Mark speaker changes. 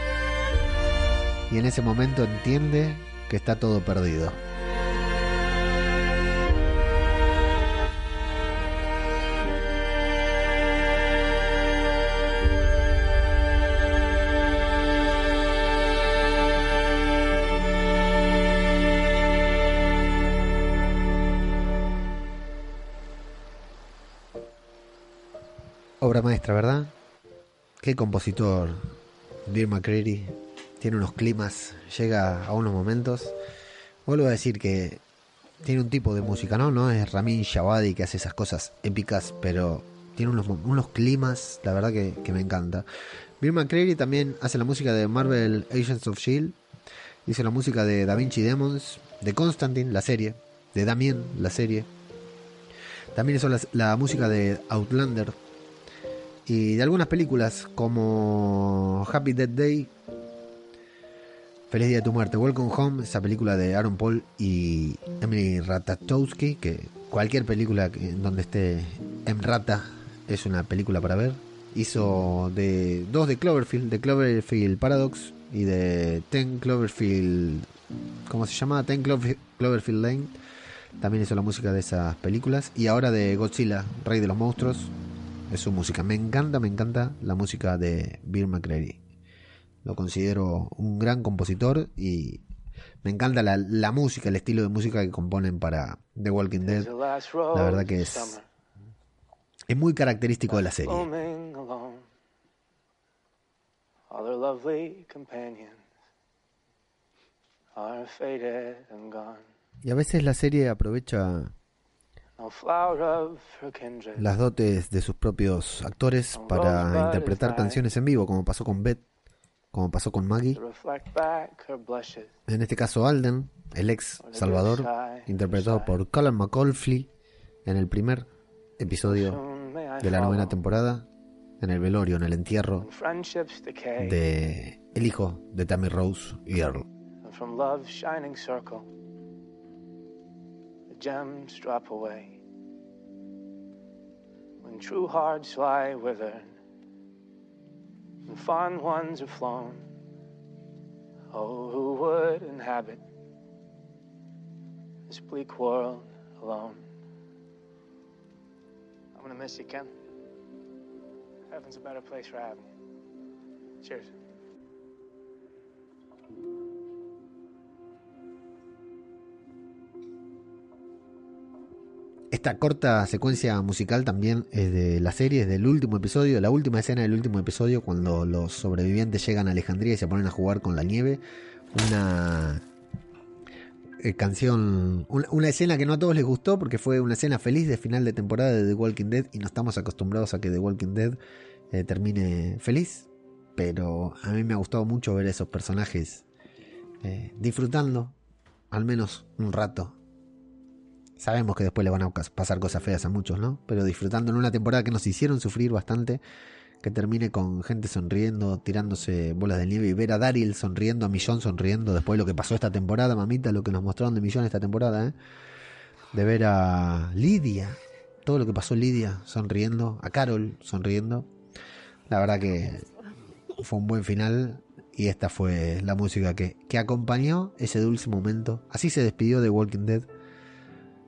Speaker 1: Y en ese momento entiende que está todo perdido. Qué compositor. Dear McCreary tiene unos climas, llega a unos momentos. Vuelvo a decir que tiene un tipo de música, ¿no? No es Ramin Javadi que hace esas cosas épicas, pero tiene unos, unos climas, la verdad que, que me encanta. Bill McCreary también hace la música de Marvel Agents of Shield, hizo la música de Da Vinci Demons, de Constantine, la serie, de Damien, la serie. También hizo la música de Outlander, y de algunas películas como Happy Death Day, Feliz Día de tu Muerte, Welcome Home, esa película de Aaron Paul y Emily Ratatowski, que cualquier película donde esté Emrata es una película para ver. Hizo de dos de Cloverfield, de Cloverfield Paradox y de Ten Cloverfield, ¿cómo se llama? Ten Clover- Cloverfield Lane. También hizo la música de esas películas y ahora de Godzilla, Rey de los Monstruos, es su música. Me encanta, me encanta la música de Bill McCreary. Lo considero un gran compositor y me encanta la, la música, el estilo de música que componen para The Walking Dead.
Speaker 2: La
Speaker 1: verdad que es- Es muy característico de la serie. Y a veces la serie aprovecha
Speaker 2: No flower of her kindred.
Speaker 1: Las dotes de sus propios actores para interpretar canciones en vivo, como pasó con Beth, como pasó con Maggie.
Speaker 2: To reflect back her blushes.
Speaker 1: En este caso Alden, el ex Salvador, interpretado por Colin McAuliffe en el primer episodio de la novena temporada, en el velorio, en el entierro de el hijo de Tammy Rose y Earl.
Speaker 2: Gems drop away. When true hearts lie withered, and fond ones are flown, oh, who would inhabit this bleak world alone? I'm gonna miss you, Ken. Heaven's a better place for having you. Cheers.
Speaker 1: Esta corta secuencia musical también es de la serie, es del último episodio, la última escena del último episodio, cuando los sobrevivientes llegan a Alejandría y se ponen a jugar con la nieve. Una eh, canción, una, escena que no a todos les gustó porque fue una escena feliz de final de temporada de The Walking Dead y no estamos acostumbrados a que The Walking Dead eh, termine feliz. Pero a mí me ha gustado mucho ver a esos personajes eh, disfrutando, al menos un rato, Sabemos que después le van a pasar cosas feas a muchos, ¿no? Pero disfrutando en una temporada que nos hicieron sufrir bastante, que termine con gente sonriendo, tirándose bolas de nieve y ver a Daryl sonriendo, a Millón sonriendo, después de lo que pasó esta temporada, mamita, lo que nos mostraron de Millón esta temporada, ¿eh? De ver a Lidia, todo lo que pasó Lidia sonriendo, a Carol sonriendo. La verdad que fue un buen final y esta fue la música que, que acompañó ese dulce momento. Así se despidió de Walking Dead